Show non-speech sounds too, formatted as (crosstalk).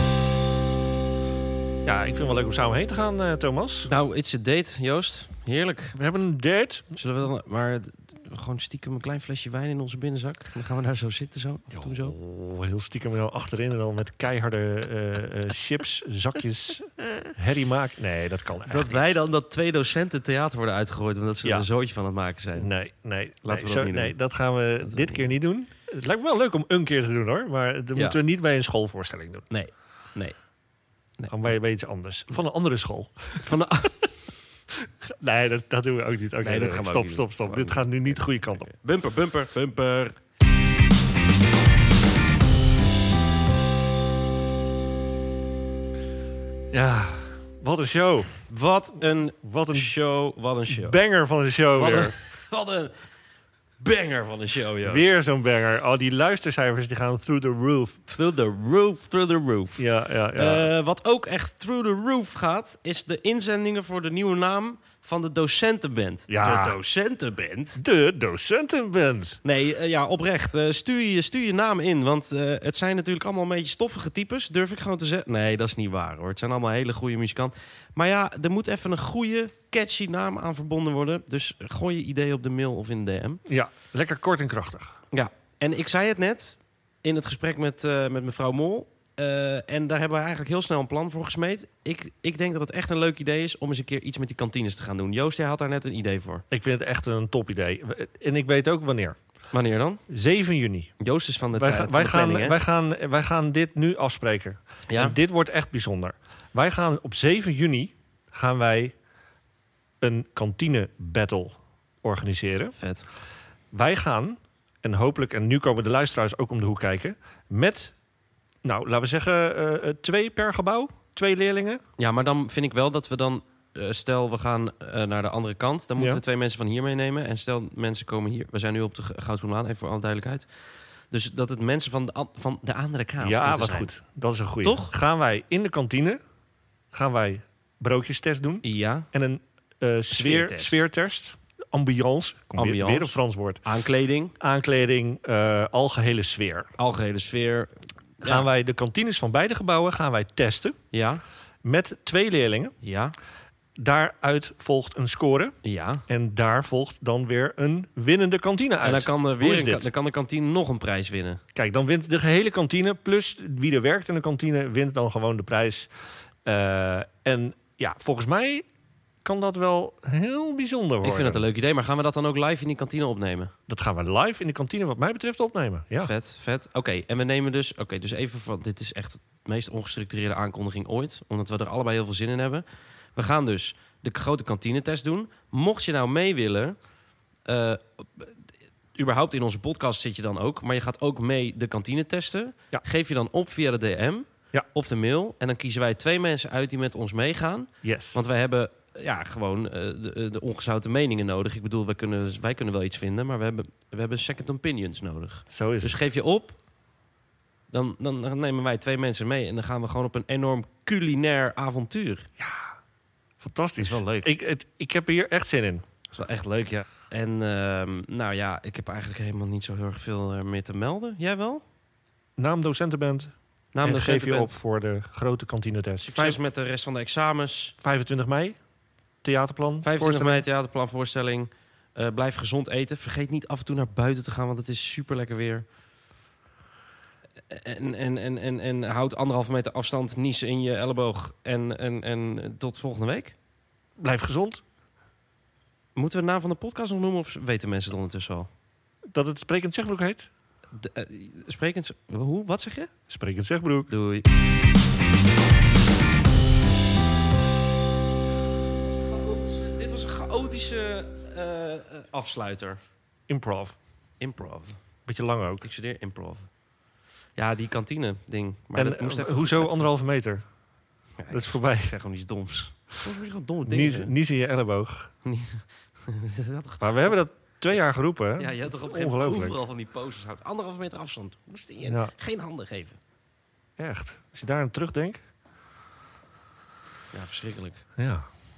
Ja, ik vind het wel leuk om samen heen te gaan, eh, Thomas. Nou, it's a date, Joost. Heerlijk. We hebben een date. Zullen we dan maar d- gewoon stiekem een klein flesje wijn in onze binnenzak? En dan gaan we daar zo zitten, zo. Af en toe zo. Oh, heel stiekem wel achterin en dan met keiharde eh, eh, (laughs) chips, zakjes, herrie maken. Nee, dat kan echt Dat wij dan dat twee docenten het theater worden uitgegooid... omdat ze Ja. er een zootje van aan het maken niet. zijn. Nee, nee. we nee, dat zo- niet doen. Nee, dat gaan we doen dit we keer niet doen. Het lijkt me wel leuk om een keer te doen, hoor. Maar dat Ja. moeten we niet bij een schoolvoorstelling doen. Nee. Nee. Nee. Gewoon bij, bij iets anders. Van een andere school. (laughs) Van (laughs) de- Nee, dat, dat doen we ook niet. Oké, Nee, dat gaan we stop, ook niet stop, doen. stop. Gaan we Dit gaat nu niet de goede kant op. bumper, bumper, bumper. Ja, wat een show. Wat een Wat een show, wat een show. banger van de show Wat weer. een, wat een banger van een show, Joost. Weer zo'n banger. Al die luistercijfers die gaan through the roof. Through the roof, through the roof. Ja, ja, ja. Eh, wat ook echt through the roof gaat, is de inzendingen voor de nieuwe naam van de docentenband. Ja. De docentenband? de docentenband. Nee, eh, ja, oprecht. Eh, stuur, je, stuur je naam in, want eh, het zijn natuurlijk allemaal een beetje stoffige types, durf ik gewoon te zeggen. Nee, dat is niet waar hoor. Het zijn allemaal hele goede muzikanten. Maar ja, er moet even een goede, catchy naam aan verbonden worden. Dus gooi je idee op de mail of in de DM. Ja, lekker kort en krachtig. Ja, en ik zei het net in het gesprek met, eh, met mevrouw Mol. Eh, en daar hebben we eigenlijk heel snel een plan voor gesmeed. Ik, ik denk dat het echt een leuk idee is om eens een keer iets met die kantines te gaan doen. Joost, jij had daar net een idee voor. Ik vind het echt een top idee. En ik weet ook wanneer. Wanneer dan? 7 juni. Joost is van de Wij, tijd. gaan, van wij, de gaan, planning, hè? wij, gaan, wij gaan dit nu afspreken. ja? En dit wordt echt bijzonder. Wij gaan op 7 juni gaan wij een kantine battle organiseren. Vet. Wij gaan, en hopelijk, en nu komen de luisteraars ook om de hoek kijken, met, nou, laten we zeggen, eh, eh, twee per gebouw, twee leerlingen. Ja, maar dan vind ik wel dat we dan... eh, stel, we gaan eh, naar de andere kant. Dan moeten Ja. we twee mensen van hier meenemen. En stel, mensen komen hier. We zijn nu op de G- Goudhoenlaan, even voor alle duidelijkheid. Dus dat het mensen van de, an- van de andere kant ja, moeten wat zijn. goed. Dat is een goede. Toch? Gaan wij in de kantine, gaan wij broodjestest doen Ja, en een eh sfeer, Sfeertest. sfeertest. Ambiance, Kom, weer- Ambiance. Weer, een Frans woord. aankleding. Aankleding, eh, algehele sfeer. algehele sfeer. Gaan Ja. wij de kantines van beide gebouwen gaan wij testen Ja, met twee leerlingen. ja, Daaruit volgt een score ja. en daar volgt dan weer een winnende kantine uit. En dan kan, er Hoe weer is een ka- dit? dan kan de kantine nog een prijs winnen. Kijk, dan wint de gehele kantine. Plus wie er werkt in de kantine, wint dan gewoon de prijs. Eh, en ja, volgens mij kan dat wel heel bijzonder worden. Ik vind dat een leuk idee, maar gaan we dat dan ook live in die kantine opnemen? Dat gaan we live in de kantine, wat mij betreft, opnemen. Ja. Vet, vet. Oké, en we nemen dus... Oké, dus even van... Dit is echt de meest ongestructureerde aankondiging ooit. Omdat we er allebei heel veel zin in hebben. We gaan dus de k- grote kantinetest doen. Mocht je nou mee willen... eh, überhaupt in onze podcast zit je dan ook. Maar je gaat ook mee de kantine testen. Ja. Geef je dan op via de DM Ja. of de mail. En dan kiezen wij twee mensen uit die met ons meegaan. Yes. Want wij hebben ja, gewoon eh, de, de ongezouten meningen nodig. Ik bedoel, wij kunnen, wij kunnen wel iets vinden, maar we hebben, we hebben second opinions nodig. Zo is Dus het. geef je op, dan, dan, dan nemen wij twee mensen mee... en dan gaan we gewoon op een enorm culinair avontuur. Fantastisch. is wel leuk. Ik, het, ik heb hier echt zin in. Dat is wel echt leuk, ja. En ehm, nou ja, ik heb eigenlijk helemaal niet zo heel erg veel eh, meer te melden. Jij wel? Naam docentenband. Naam en de geef je op docentenband. voor de grote kantinetest. Succes met de rest van de examens. 25 mei. Theaterplan. 25 voorstelling. mei theaterplanvoorstelling. Eh, blijf gezond eten. Vergeet niet af en toe naar buiten te gaan, want het is super lekker weer. En, en, en, en, en houd anderhalve meter afstand, niezen in je elleboog. En, en, en eh, tot volgende week. Blijf gezond. Moeten we de naam van de podcast nog noemen of weten mensen het ondertussen al? Dat het Sprekend Zegbroek heet. De, eh, sprekend, hoe? Wat zeg je? Sprekend Zegbroek. Doei. Dit was een chaotische eh, eh, afsluiter. Improv. Improv. Beetje lang ook. Ik studeer improv. Ja, die kantine-ding. Maar dat en moest eh, even hoezo uit- anderhalve meter? Ja, (laughs) ik Dat is voorbij. zeg gewoon iets doms. Soms moet je gewoon domme dingen Niet, zeggen. niet in je elleboog. (laughs) Dat toch- Maar we hebben dat twee jaar geroepen. hè? Ja, je hebt toch Dat is op een gegeven moment ongelooflijk. overal van die posters houdt. Anderhalve meter afstand. Moest je Ja. geen handen geven. Echt. Als je daar aan terugdenkt. Ja, verschrikkelijk. Ja.